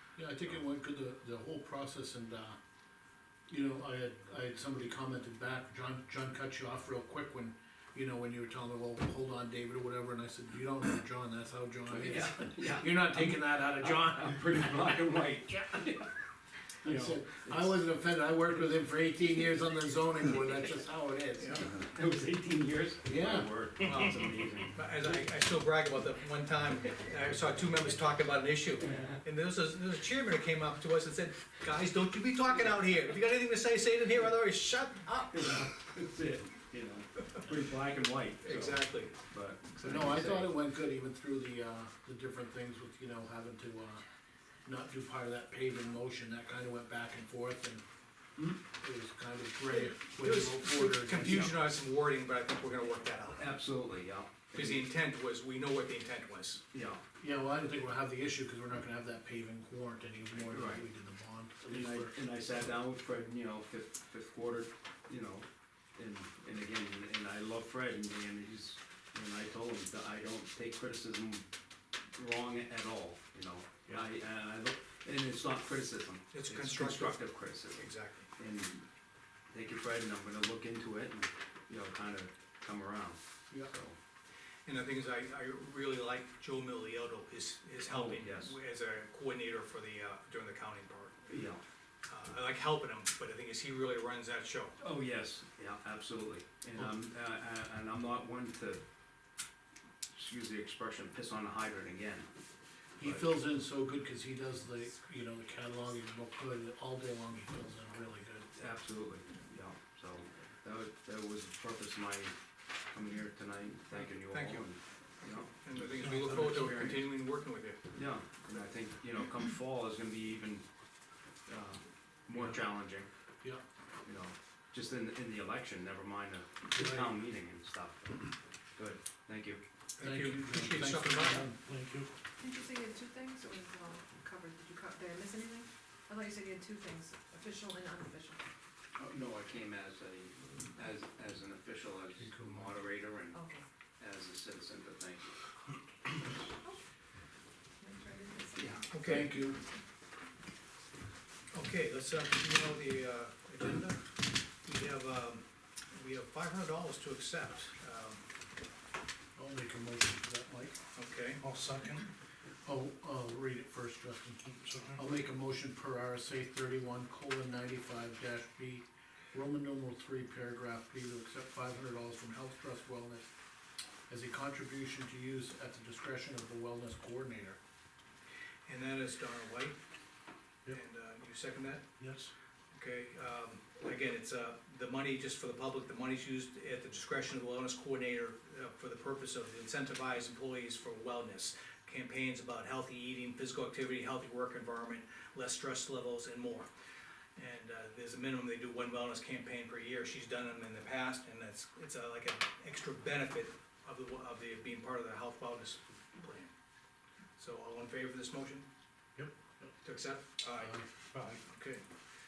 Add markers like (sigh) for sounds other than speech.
Yeah, I think it went good, the, the whole process and, uh, you know, I had, I had somebody commented back, John, John cut you off real quick when, you know, when you were telling him, well, hold on, David, or whatever, and I said, you don't know John, that's how John is. Yeah, (laughs) yeah. You're not taking that out of John. I'm pretty black and white. I said, I wasn't offended, I worked with him for eighteen years on the zoning board, that's just how it is. It was eighteen years. Yeah. My word. (laughs) Wow, it's amazing. But As I, I still brag about that one time, I saw two members talking about an issue, and there was, a- there was a chairman who came up to us and said, guys, don't you be talking out here, if you got anything to say, say it in here, otherwise shut up. You know, That's it, you know, pretty black and white. so, Exactly, But. But No, I thought it went good even through the, uh, the different things with, you know, having to, uh, not do part of that paving motion, that kinda went back and forth and it was kind of gray, there when you was vote for it or against. confusion on some wording, but I think we're gonna work that out, Absolutely, yeah. because the intent was, we know what the intent was. Yeah, Yeah, well, I don't think we'll have the issue, cause we're not gonna have that paving warrant anymore, than Right. we did the bond, at and least for- I, and I sat down with Fred, you know, fifth, fifth quarter, you know, and, and again, and I love Fred, and, and he's, and I told him that I don't take criticism wrong at all, you know? I, and I look, and it's not criticism. It's constructive. Constructive criticism. Exactly. And thank you, Fred, and I'm gonna look into it and, you know, kinda come around, Yeah. so. And the thing is, I, I really like Joe Milliotto, his, his helping, yes. as a coordinator for the, uh, during the counting part. Yeah. Uh, I like helping him, but the thing is, he really runs that show. Oh, yes. Yeah, absolutely. And I'm, uh, uh, and I'm not one to, excuse the expression, piss on a hydrant again. He Right. fills in so good, cause he does the, you know, the cataloging, look good, all day long, he fills in really good. Absolutely, yeah. So that was, that was the purpose of my coming here tonight, thanking you all. Thank you. and, Yeah. And the thing is, we look forward to continuing working with you. Yeah, and I think, you know, come fall is gonna be even, uh, more challenging. Yeah. You know, just in, in the election, never mind the the town meeting and stuff. Good, thank you. Thank you, John. appreciate you Thanks stopping for by. coming. Thank you. Did you say you had two things, or was it all covered, did you cut, did I miss anything? I thought you said you had two things, official and unofficial, Oh, No, I came as a, as, as an official, as moderator and okay. as a citizen, but thank you. Make sure I didn't miss anything. Okay, Thank you. okay, let's, uh, continue on the, uh, agenda. We have, um, we have five hundred dollars to accept, um, I'll make a motion for that, Mike. okay. I'll second, Oh, I'll read it first, Justin. second. I'll make a motion per RSA thirty-one colon ninety-five dash B, Roman numeral three, paragraph B, to accept five hundred dollars from Health Trust Wellness as a contribution to use at the discretion of the wellness coordinator. And that is Donna White. And, Yep. uh, you second that? Yes, Okay, um, again, it's, uh, the money, just for the public, the money's used at the discretion of the wellness coordinator uh, for the purpose of incentivize employees for wellness. Campaigns about healthy eating, physical activity, healthy work environment, less stress levels and more. And, uh, there's a minimum, they do one wellness campaign per year, she's done them in the past, and that's, it's uh, like an extra benefit of the, of the, being part of the health wellness plan. So all in favor of this motion? Yep. To accept? Aye. aye. Okay,